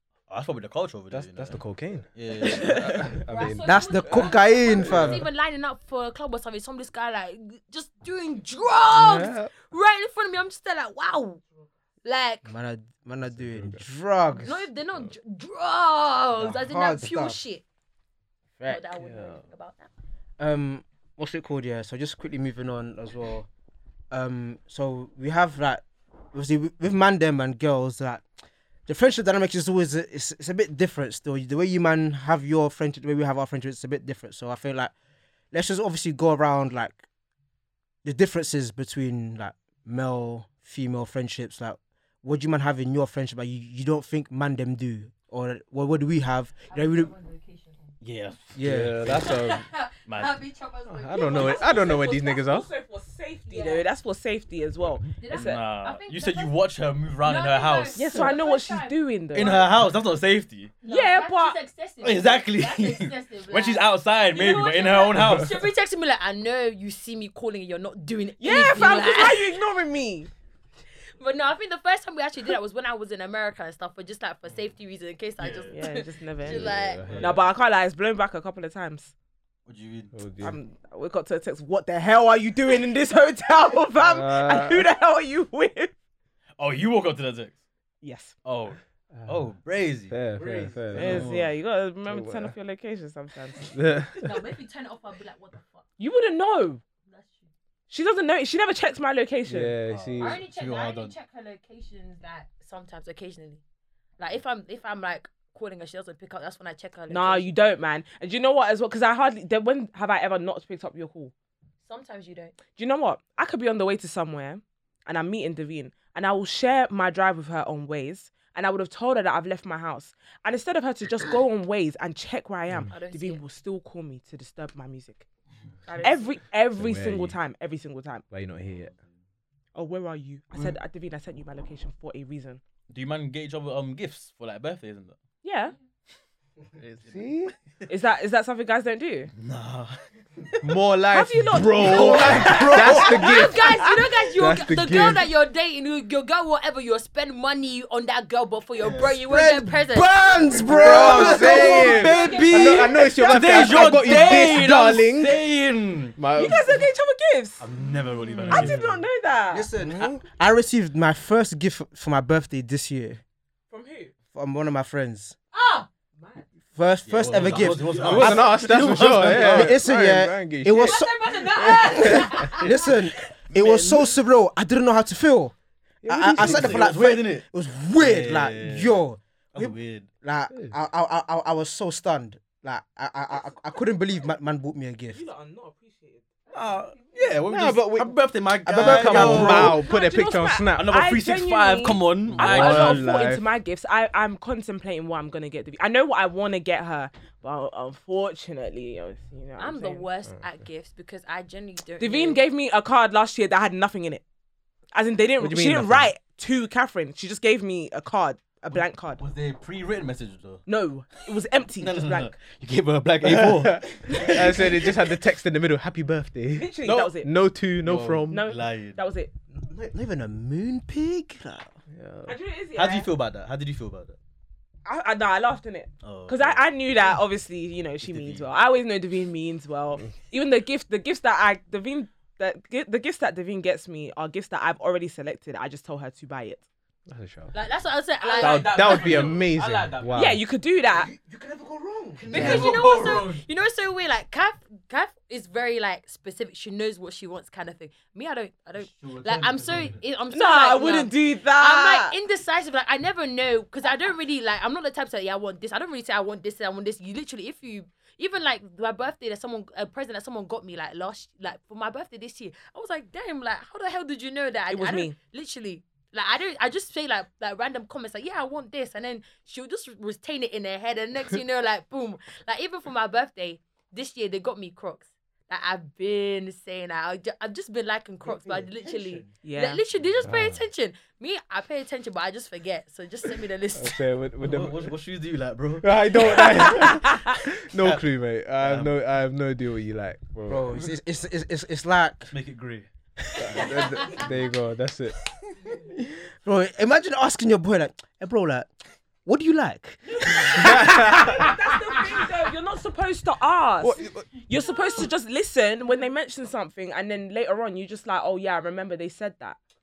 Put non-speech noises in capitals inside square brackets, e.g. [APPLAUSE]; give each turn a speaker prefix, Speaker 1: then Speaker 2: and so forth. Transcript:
Speaker 1: Oh, That's probably the culture over there.
Speaker 2: That's
Speaker 1: you know?
Speaker 2: that's the cocaine.
Speaker 1: Yeah, yeah, yeah.
Speaker 2: I mean,
Speaker 3: That's the
Speaker 4: I
Speaker 3: cocaine,
Speaker 4: was
Speaker 3: fam.
Speaker 4: even lining up for a club or something. Some of this guy like just doing drugs
Speaker 2: yeah.
Speaker 4: right in front of me. I'm just there like, wow. Like,
Speaker 3: Man, are, man are doing drugs.
Speaker 4: no, if they're not dr- drugs, as in
Speaker 3: hard
Speaker 4: that pure
Speaker 3: stuff.
Speaker 4: shit. Not
Speaker 3: Right.
Speaker 4: that I would know anything about that.
Speaker 3: um what's it called yeah so just quickly moving on as well um so we have that obviously with with man them and girls that the friendship dynamic is always it's, it's a bit different still the way you man have your friendship the way we have our friendship it's a bit different so i feel like let's just obviously go around like the differences between like male female friendships like what do you man have in your friendship that you, you don't think man them do or what, what do we have you know, we don't,
Speaker 1: Yeah.
Speaker 3: yeah
Speaker 2: that's a.
Speaker 3: [LAUGHS]
Speaker 1: Man.
Speaker 2: I don't know. I don't know where these niggas are.
Speaker 5: Also for safety,
Speaker 4: Yeah.
Speaker 5: though. That's for safety as well. It's a-
Speaker 1: Nah.
Speaker 4: think
Speaker 1: You
Speaker 4: the
Speaker 1: said you
Speaker 4: first-
Speaker 1: watch her move around in
Speaker 4: No,
Speaker 1: her
Speaker 4: no,
Speaker 1: house.
Speaker 5: yeah,
Speaker 4: Yes.
Speaker 5: so I know what she's doing though.
Speaker 1: In her house, that's not safety.
Speaker 5: Yeah, but-
Speaker 4: that's excessive.
Speaker 1: Oh, Exactly.
Speaker 4: That's excessive,
Speaker 1: [LAUGHS] When she's
Speaker 4: like-
Speaker 1: outside,
Speaker 4: You
Speaker 1: maybe,
Speaker 4: know
Speaker 1: but
Speaker 4: what
Speaker 1: in
Speaker 4: you
Speaker 1: her own
Speaker 4: have-
Speaker 1: house.
Speaker 4: She'll be texting me like, I know you see me calling and you're not doing
Speaker 5: yeah,
Speaker 4: anything.
Speaker 5: fam.
Speaker 4: like-
Speaker 5: 'cause Why are you ignoring me?
Speaker 4: But no, I think the first time we actually did that was when I was in America and stuff, but just like for safety reasons, in case I just. [LAUGHS]
Speaker 5: Yeah, it just never.
Speaker 4: She's
Speaker 5: ended.
Speaker 4: like,
Speaker 5: No, but I can't lie. It's blown back a couple of times.
Speaker 1: What do you mean?
Speaker 5: Um, I woke up to a text. What the hell are you doing in this hotel, fam?
Speaker 2: Uh,
Speaker 5: and who the hell are you with?
Speaker 1: Oh, you woke up to the text.
Speaker 5: Yes.
Speaker 1: Oh. Oh, brazy.
Speaker 2: Fair, fair,
Speaker 1: Brazy.
Speaker 2: fair.
Speaker 5: It is, yeah, you gotta remember
Speaker 2: Oh,
Speaker 5: to turn
Speaker 2: wow.
Speaker 5: off your location sometimes.
Speaker 4: no, but if you turn it off, I'll be like, what the fuck?
Speaker 5: You wouldn't know.
Speaker 4: That's true.
Speaker 5: She doesn't know. She never checks my
Speaker 2: [LAUGHS]
Speaker 5: location.
Speaker 2: yeah, see.
Speaker 4: I only check,
Speaker 1: got
Speaker 4: I
Speaker 1: hard
Speaker 4: only
Speaker 1: on.
Speaker 4: check her locations like sometimes, occasionally. Like if I'm if I'm like calling her, she doesn't pick up. That's when I check her. Location.
Speaker 5: Nah, you don't, man. And do you know what as well? Because I hardly. Then when have I ever not picked up your call?
Speaker 4: Sometimes you don't.
Speaker 5: Do you know what? I could be on the way to somewhere, and I'm meeting Devine, and I will share my drive with her on Waze, and I would have told her that I've left my house. And instead of her to just go on Waze and check where I am,
Speaker 4: I don't see
Speaker 5: Devine
Speaker 4: it.
Speaker 5: will still call me to disturb my music.
Speaker 4: I don't
Speaker 5: Every every
Speaker 2: where are
Speaker 5: single
Speaker 2: you?
Speaker 5: time, every single time.
Speaker 2: Why you not here yet?
Speaker 5: Oh, where are you? I said, uh, Devine, I sent you my location for a reason.
Speaker 1: Do you man get each other um gifts for like birthdays and that?
Speaker 5: Yeah.
Speaker 2: See?
Speaker 5: Is that is that something guys don't do?
Speaker 1: Nah.
Speaker 2: More life,
Speaker 5: you not-
Speaker 2: bro.
Speaker 1: Oh,
Speaker 2: That's the
Speaker 4: You
Speaker 2: gift.
Speaker 4: guys, you know, guys, you
Speaker 2: That's the
Speaker 4: the, girl
Speaker 2: gift.
Speaker 4: that you're dating, you- your girl, whatever, you'll spend money on that girl, but for your bro, you won't get presents.
Speaker 3: Bands, bro.
Speaker 2: I'm saying.
Speaker 3: Come on, baby.
Speaker 2: I know, I know it's your birthday.
Speaker 1: Today's
Speaker 2: I've
Speaker 1: your
Speaker 2: got you
Speaker 1: day,
Speaker 2: this,
Speaker 1: darling.
Speaker 2: darling.
Speaker 1: Saying.
Speaker 2: My,
Speaker 5: You guys don't get each other gifts.
Speaker 1: I've never really been.
Speaker 5: I did not know that.
Speaker 3: Listen, I, I received my first gift for my birthday this year
Speaker 5: From who?
Speaker 3: from one of my friends.
Speaker 4: Ah,
Speaker 3: First, first ever
Speaker 1: was-
Speaker 3: gift.
Speaker 1: was- was-
Speaker 3: I-
Speaker 2: it wasn't us,
Speaker 3: [LAUGHS]
Speaker 2: that's for sure. Yeah.
Speaker 3: Li- Listen,
Speaker 2: I ain't- I
Speaker 3: yeah,
Speaker 2: ain't getting
Speaker 3: it was.
Speaker 2: shit.
Speaker 3: So,
Speaker 4: That's
Speaker 3: listen, it was so surreal. I didn't know how to feel. I, I, I sat there for
Speaker 1: It
Speaker 3: like
Speaker 1: was weird,
Speaker 3: thir-
Speaker 1: innit?
Speaker 3: It was weird.
Speaker 1: Yeah,
Speaker 3: Like,
Speaker 1: yeah, yeah.
Speaker 3: yo,
Speaker 1: That's weird.
Speaker 3: like I, I, I, I- I was so stunned. Like, I, I, I, I couldn't believe man, man bought me a gift.
Speaker 5: lot are not appreciated.
Speaker 1: Uh, yeah, we
Speaker 2: Nah,
Speaker 1: just,
Speaker 2: but we-
Speaker 1: happy birthday, my guy.
Speaker 3: birthday,
Speaker 2: Come
Speaker 3: Yo.
Speaker 2: on, wow. Put
Speaker 5: No,
Speaker 2: a
Speaker 5: do you know
Speaker 2: picture on
Speaker 5: what's
Speaker 2: Snap.
Speaker 1: Another
Speaker 5: I
Speaker 1: three six five.
Speaker 5: genuinely-
Speaker 1: Come on.
Speaker 5: I
Speaker 1: My
Speaker 5: put a lot of
Speaker 2: Wow.
Speaker 5: thought
Speaker 2: Life.
Speaker 5: into my gifts. I, I'm contemplating what I'm gonna get. Devi- I know what I want to get her, but unfortunately, you know, what
Speaker 4: I'm the
Speaker 5: saying?
Speaker 4: worst at gifts because I generally don't.
Speaker 5: Devine
Speaker 4: know.
Speaker 5: gave me a card last year that had nothing in it. As in, they didn't.
Speaker 2: What do you
Speaker 5: She
Speaker 2: mean
Speaker 5: didn't
Speaker 2: nothing?
Speaker 5: write to Catherine. She just gave me a card, a blank card.
Speaker 1: Was there a pre-written message though?
Speaker 5: No, it was empty,
Speaker 1: No, no,
Speaker 5: just
Speaker 1: no,
Speaker 5: blank.
Speaker 1: no. You gave her a black [LAUGHS] A4.
Speaker 2: [LAUGHS] I said it just had the text in the middle. Happy birthday.
Speaker 5: Literally,
Speaker 1: No.
Speaker 5: that was it.
Speaker 2: No to, no
Speaker 1: Yo,
Speaker 2: from.
Speaker 5: No.
Speaker 1: Lying.
Speaker 5: That was it.
Speaker 3: Not, not even a moon pig. Like,
Speaker 5: And you know what it is,
Speaker 1: How do you
Speaker 5: yeah?
Speaker 1: feel about that? How did you feel about that?
Speaker 5: I, I, no, I laughed in it.
Speaker 1: Oh,
Speaker 5: Because I, I knew that obviously, you know, she means well. I always know Devine means [LAUGHS] well. Even the gift, the gifts that I, Devine, that gi- the gifts that Devine gets me are gifts that I've already selected. I just told her to buy it.
Speaker 2: That's a shout.
Speaker 4: Like that's what I said. Like,
Speaker 2: That would, that would be amazing. Wow.
Speaker 5: Yeah, you could do [LAUGHS] that.
Speaker 4: because you know what's so you know what's so weird. Like Kath, Kath is very like specific. She knows what she wants, kind of thing. Me, I don't. I don't. Like I'm so. I'm so. like,
Speaker 5: No, I wouldn't
Speaker 4: nah.
Speaker 5: do
Speaker 4: I'm
Speaker 5: that.
Speaker 4: like indecisive. Like I never know because I don't really like. I'm not the type to say, yeah, I want this. I don't really say I want this. I want this. You literally, if you even like my birthday that someone a present that someone got me like last like for my birthday this year, I was like, damn, like how the hell did you know that? I,
Speaker 5: It was
Speaker 4: I don't-
Speaker 5: me.
Speaker 4: Literally. Like I don't, I just say like like random comments like yeah I want this and then she'll just retain it in her head and next you know like boom like even for my birthday this year they got me Crocs like I've been saying that I ju- I've just been liking Crocs but I literally
Speaker 5: yeah.
Speaker 4: like, literally, they just
Speaker 2: Uh.
Speaker 4: pay attention. Me, I pay attention, but I just forget. So just send me the list.
Speaker 2: Fair, with, with
Speaker 1: [LAUGHS] What,
Speaker 2: them-
Speaker 1: what, what shoes do you like, [LAUGHS] bro?
Speaker 2: I don't. I- no clue, mate. I have no. I have no idea what you like, bro.
Speaker 3: bro, it's, it's, it's, it's, it's like
Speaker 1: Make it grey.
Speaker 2: Th- th- there you go. That's it.
Speaker 3: Bro, imagine asking your boy like, hey bro, like, what do you like?
Speaker 5: That's the thing, though. You're not supposed to ask. You're supposed to just listen when they mention something, and then later on, you just like, oh yeah, I remember they said that.